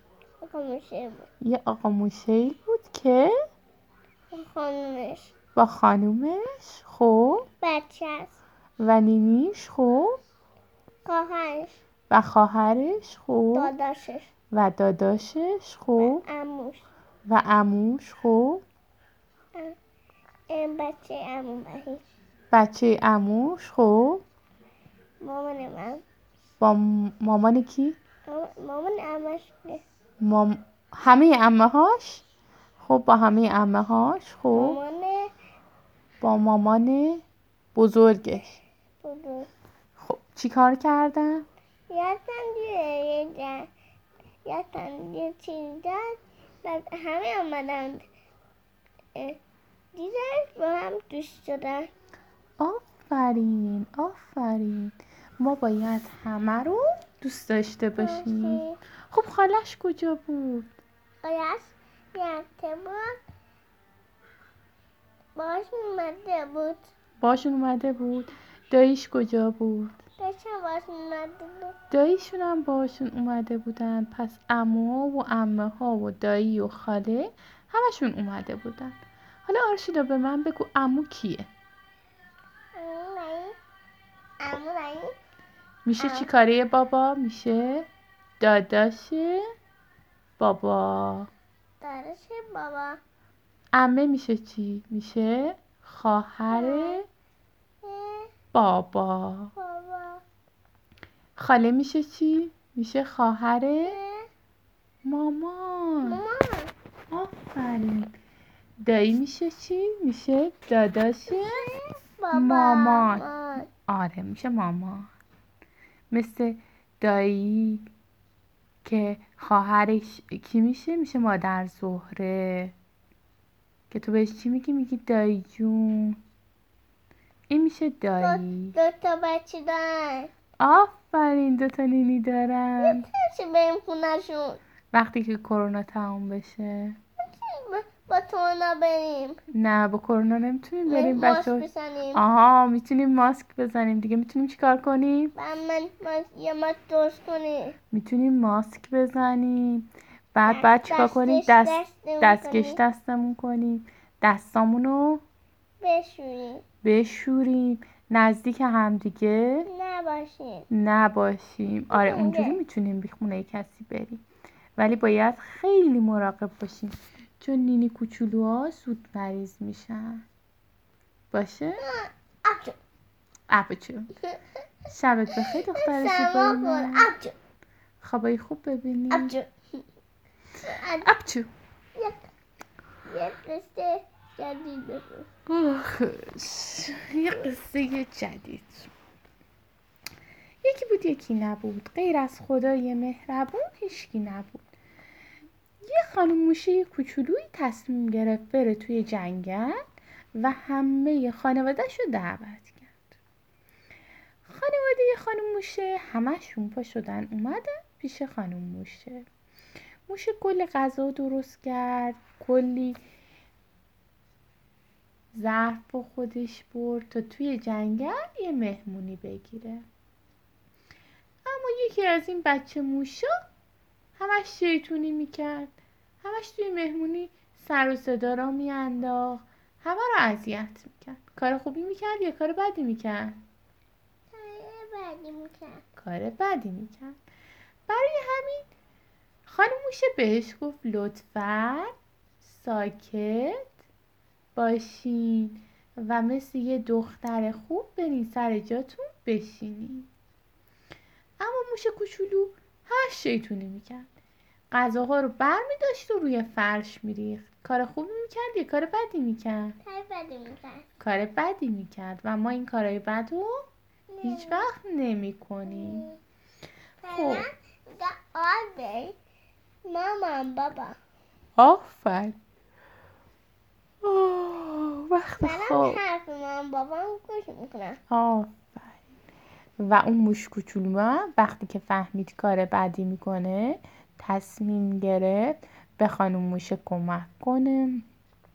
خاموشه بود یه آقا موشه‌ای بود که اون خانومش با خانومش خب بچه است و نینیش خب خواهرش و خواهرش خب داداشش و داداشش خب عموش و عموش خب این بچه عمو بهی بچه عموش خب مامان من با م- مامان کی مام- مامان عمش بوده مام... همه امه هاش خب با همه امه هاش خب مامان با مامان بزرگش بزرگ خب چیکار کردن یادم یه جا یادم یه چیز داد بعد همه آمدن اه، دیدن با هم دوست شدن آفرین آفرین ما باید همه رو دوست داشته باشیم باشه. خب خالش کجا بود آیش یه هفته بود باش اومده بود باشون اومده بود داییش کجا بود بچه باش اومده بود داییشون هم باشون اومده بودن پس اما و امه ها و دایی و خاله همشون اومده بودن حالا آرشیدا به من بگو امو کیه امو رایی امو رایی میشه ام. چیکاره بابا میشه داداشه بابا دارش بابا امه میشه چی میشه خواهر اه، بابا بابا خاله میشه چی میشه خواهر اه، مامان مامان آفرین دایی میشه چی؟ میشه داداشه بابا مامان. آره میشه مامان مثل دایی که خواهرش کی میشه؟ میشه مادر زهره که تو بهش چی میگی؟ میگی دایی جون این میشه دایی دو تا بچه دارن آفرین دوتا نینی دارن چه بریم خونهشون وقتی که کرونا تموم بشه با- با تو اونا بریم نه با کرونا نمیتونیم بریم ماش بچه بزنیم آها میتونیم ماسک بزنیم دیگه میتونیم چیکار کنیم بعد من ماش- یه ماش درست کنیم میتونیم ماسک بزنیم بعد بعد چیکار کنیم دست دستکش دستمون کنیم دستامون رو بشوییم بشوریم نزدیک همدیگه نباشین نباشیم آره آره. اونجوری میتونیم به خونه کسی بریم ولی باید خیلی مراقب باشیم چون نینی کوچولوها زود مریض میشن باشه آبجو اپچو شبت بخیر دختر سما زیبای خور من آبجو خوابای خوب ببینیم آبجو آب- اپچو یه- یه قصه جدید بگو آخش یه قصه جدید یکی بود یکی نبود غیر از خدای مهربون هیچکی نبود یه خانم موشه کوچولویی تصمیم گرفت بره توی جنگل و همه خانوادهش رو دعوت کرد خانواده خانم موشه همشون پا شدن اومدن پیش خانم موشه موشه کلی غذا درست کرد کلی ظرف با خودش برد تا توی جنگل یه مهمونی بگیره اما یکی از این بچه موشا همش شیطونی میکرد همش توی مهمونی سر و صدا را میانداخت همه رو اذیت میکرد کار خوبی میکرد یا کار بدی میکرد یه بعدی میکنم کار بدی میکرد برای همین خانم موشه بهش گفت لطفا ساکت باشین و مثل یه دختر خوب برین سر جاتون بشینین اما موش کوچولو هر شیطونی میکرد غذاها رو بر میداشت و روی فرش میریخت کار خوبی میکرد یا کار بدی میکرد خیلی بعدی میکنم کار بدی میکرد و ما این کارهای بد رو هیچ وقت نمی کنیم خب. آبی مامان بابا Oh, آفر آه، وقت منم خواب حرف مامان بابام گوش میکنم آفر و اون موش کوچولو وقتی که فهمید کار بعدی میکنه تصمیم گرفت به خانم موشه کمک کنه